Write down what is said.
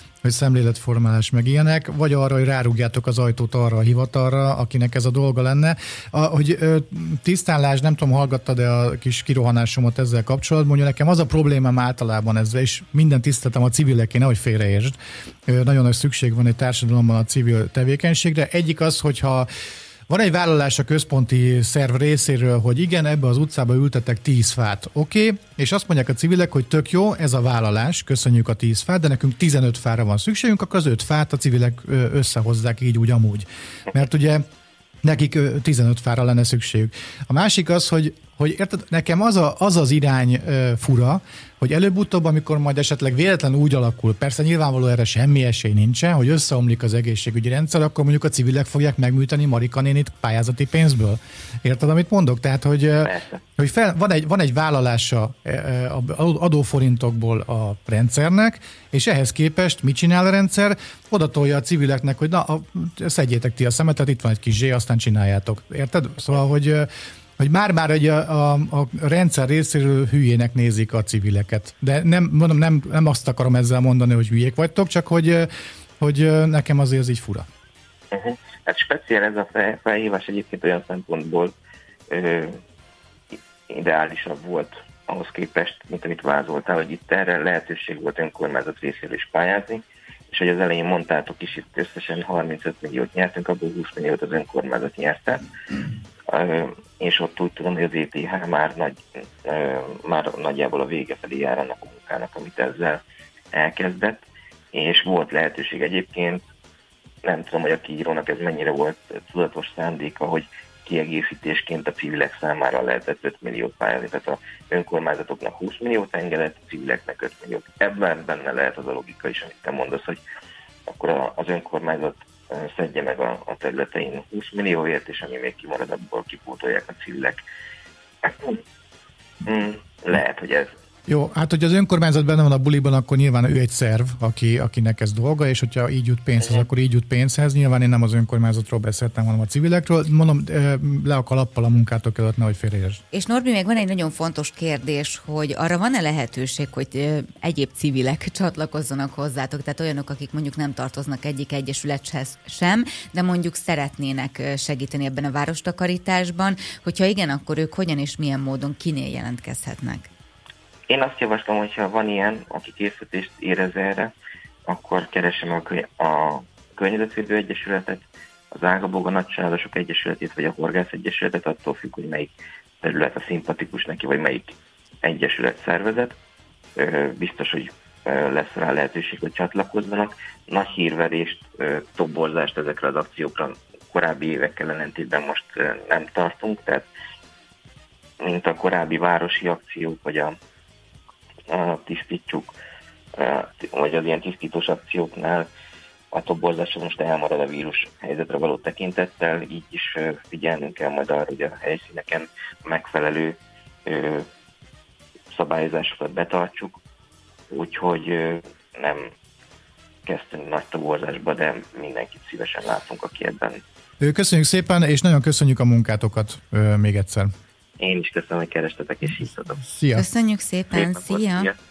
hogy szemléletformálás meg ilyenek, vagy arra, hogy rárugjátok az ajtót arra a hivatalra, akinek ez a dolga lenne. A, hogy ö, tisztánlás, nem tudom, hallgattad-e a kis kirohanásomat ezzel kapcsolatban, mondja nekem az a problémám általában ezzel, és minden tiszteltem a civileké, nehogy félreértsd. Nagyon nagy szükség van egy társadalomban a civil tevékenységre. Egyik az, hogyha van egy vállalás a központi szerv részéről, hogy igen, ebbe az utcába ültetek 10 fát, oké, okay, és azt mondják a civilek, hogy tök jó, ez a vállalás, köszönjük a 10 fát, de nekünk 15 fára van szükségünk, akkor az 5 fát a civilek összehozzák így úgy amúgy. Mert ugye nekik 15 fára lenne szükségük. A másik az, hogy, hogy érted, nekem az, a, az az irány ö, fura, hogy előbb-utóbb, amikor majd esetleg véletlen úgy alakul, persze nyilvánvaló erre semmi esély nincsen, hogy összeomlik az egészségügyi rendszer, akkor mondjuk a civilek fogják megműteni Marika nénit pályázati pénzből. Érted, amit mondok? Tehát, hogy, hogy fel, van, egy, van egy vállalása adóforintokból a rendszernek, és ehhez képest mit csinál a rendszer? Oda tolja a civileknek, hogy na, a, szedjétek ti a szemetet, itt van egy kis zsé, aztán csináljátok. Érted? Szóval, hogy hogy már-már egy a, a, a rendszer részéről hülyének nézik a civileket. De nem, mondom, nem, nem azt akarom ezzel mondani, hogy hülyék vagytok, csak hogy, hogy nekem azért ez így fura. Uh-huh. Hát speciál ez a felhívás egyébként olyan szempontból ö, ideálisabb volt ahhoz képest, mint amit vázoltál, hogy itt erre lehetőség volt önkormányzat részéről is pályázni, és hogy az elején mondtátok is, itt összesen 35 milliót nyertünk, abból 20 milliót az önkormányzat nyerte és ott úgy tudom, hogy az ETH már, nagy, már nagyjából a vége felé jár annak a munkának, amit ezzel elkezdett, és volt lehetőség egyébként, nem tudom, hogy a kiírónak ez mennyire volt tudatos szándéka, hogy kiegészítésként a civilek számára lehetett 5 milliót pályázni, tehát a önkormányzatoknak 20 milliót engedett, a civileknek 5 milliót. Ebben benne lehet az a logika is, amit te mondasz, hogy akkor az önkormányzat szedje meg a, a területein 20 millióért, és ami még kimarad, abból kipótolják a civilek. Hmm, lehet, hogy ez jó, hát hogy az önkormányzat benne van a buliban, akkor nyilván ő egy szerv, aki, akinek ez dolga, és hogyha így jut pénzhez, akkor így jut pénzhez. Nyilván én nem az önkormányzatról beszéltem, hanem a civilekről. Mondom, le a kalappal a munkátok előtt, nehogy félreértsd. És Norbi, még van egy nagyon fontos kérdés, hogy arra van-e lehetőség, hogy egyéb civilek csatlakozzanak hozzátok, tehát olyanok, akik mondjuk nem tartoznak egyik egyesülethez sem, de mondjuk szeretnének segíteni ebben a várostakarításban, hogyha igen, akkor ők hogyan és milyen módon kinél jelentkezhetnek? Én azt javaslom, hogyha van ilyen, aki készítést érez erre, akkor keresem a, köny- a Környezetvédő Egyesületet, az Ágaboga Nagycsaládosok Egyesületét, vagy a Horgász Egyesületet, attól függ, hogy melyik terület a szimpatikus neki, vagy melyik egyesület szervezet. Biztos, hogy lesz rá lehetőség, hogy csatlakozzanak. Nagy hírverést, toborzást ezekre az akciókra korábbi évekkel ellentétben most nem tartunk, tehát mint a korábbi városi akciók, vagy a tisztítsuk, vagy az ilyen tisztítós akcióknál a toborzása most elmarad a vírus helyzetre való tekintettel, így is figyelnünk kell majd arra, hogy a helyszíneken megfelelő szabályozásokat betartsuk, úgyhogy nem kezdtünk nagy toborzásba, de mindenkit szívesen látunk, aki ebben. Köszönjük szépen, és nagyon köszönjük a munkátokat még egyszer. Én is köszönöm, hogy kerestetek és hívtatok. Szia! Köszönjük szépen, szia! szia.